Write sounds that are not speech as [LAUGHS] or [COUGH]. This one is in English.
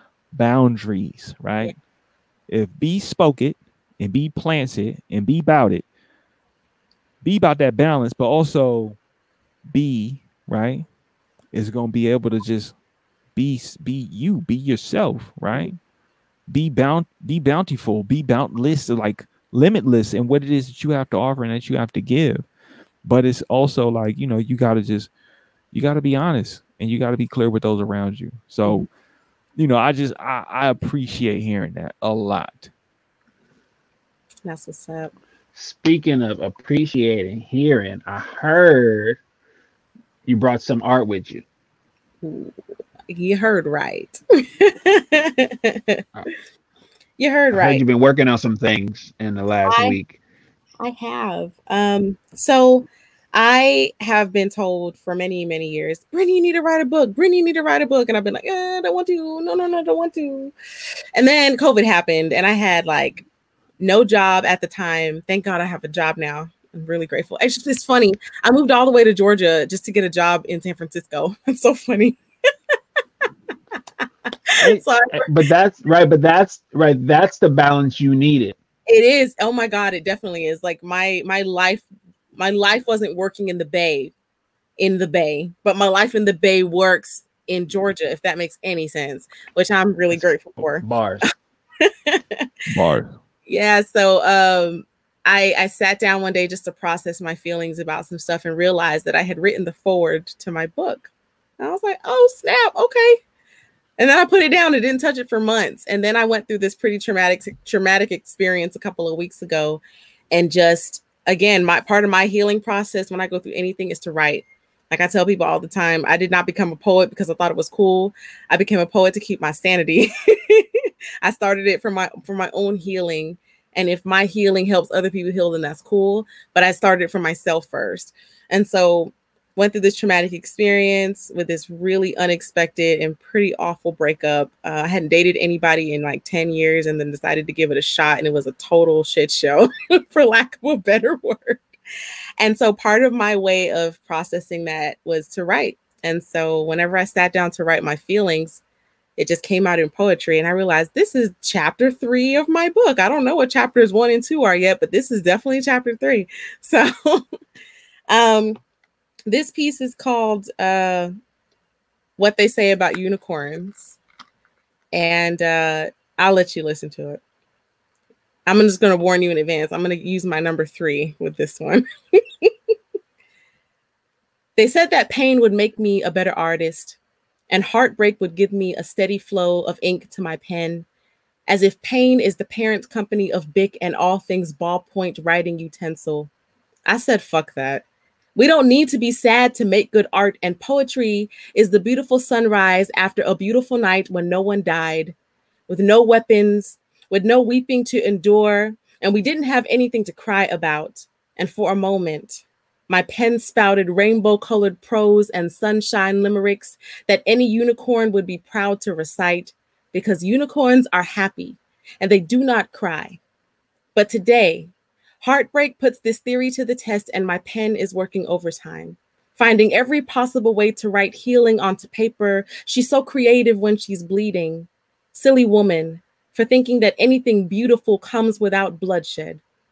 boundaries, right? If B spoke it and B plants it and B about it, be about that balance, but also B, right, is gonna be able to just be be you, be yourself, right? Be bound, be bountiful, be boundless, like limitless in what it is that you have to offer and that you have to give. But it's also like, you know, you gotta just you gotta be honest and you gotta be clear with those around you. So you know, I just I, I appreciate hearing that a lot. That's what's up. Speaking of appreciating hearing, I heard you brought some art with you. You heard right. [LAUGHS] you heard right. You've been working on some things in the last I, week. I have. Um, so I have been told for many, many years, Brittany, you need to write a book. Brittany, you need to write a book. And I've been like, eh, I don't want to. No, no, no, I don't want to. And then COVID happened, and I had like no job at the time. Thank God I have a job now. I'm really grateful. It's just it's funny. I moved all the way to Georgia just to get a job in San Francisco. [LAUGHS] It's so funny. So but that's right. But that's right. That's the balance you needed. It is. Oh my God, it definitely is. Like my my life my life wasn't working in the bay in the bay but my life in the bay works in georgia if that makes any sense which i'm really grateful for bars [LAUGHS] bars yeah so um I, I sat down one day just to process my feelings about some stuff and realized that I had written the forward to my book. And I was like, oh, snap. Okay. And then I put it down and didn't touch it for months. And then I went through this pretty traumatic, traumatic experience a couple of weeks ago and just again, my part of my healing process when I go through anything is to write. Like I tell people all the time, I did not become a poet because I thought it was cool. I became a poet to keep my sanity. [LAUGHS] I started it for my for my own healing. And if my healing helps other people heal, then that's cool. But I started for myself first. And so went through this traumatic experience with this really unexpected and pretty awful breakup. Uh, I hadn't dated anybody in like 10 years and then decided to give it a shot, and it was a total shit show, [LAUGHS] for lack of a better word. And so part of my way of processing that was to write. And so whenever I sat down to write my feelings, it just came out in poetry. And I realized this is chapter three of my book. I don't know what chapters one and two are yet, but this is definitely chapter three. So, [LAUGHS] um, this piece is called uh, What They Say About Unicorns. And uh, I'll let you listen to it. I'm just going to warn you in advance. I'm going to use my number three with this one. [LAUGHS] they said that pain would make me a better artist, and heartbreak would give me a steady flow of ink to my pen, as if pain is the parent company of Bic and all things ballpoint writing utensil. I said, fuck that. We don't need to be sad to make good art, and poetry is the beautiful sunrise after a beautiful night when no one died, with no weapons, with no weeping to endure, and we didn't have anything to cry about. And for a moment, my pen spouted rainbow colored prose and sunshine limericks that any unicorn would be proud to recite because unicorns are happy and they do not cry. But today, Heartbreak puts this theory to the test, and my pen is working overtime, finding every possible way to write healing onto paper. She's so creative when she's bleeding. Silly woman for thinking that anything beautiful comes without bloodshed.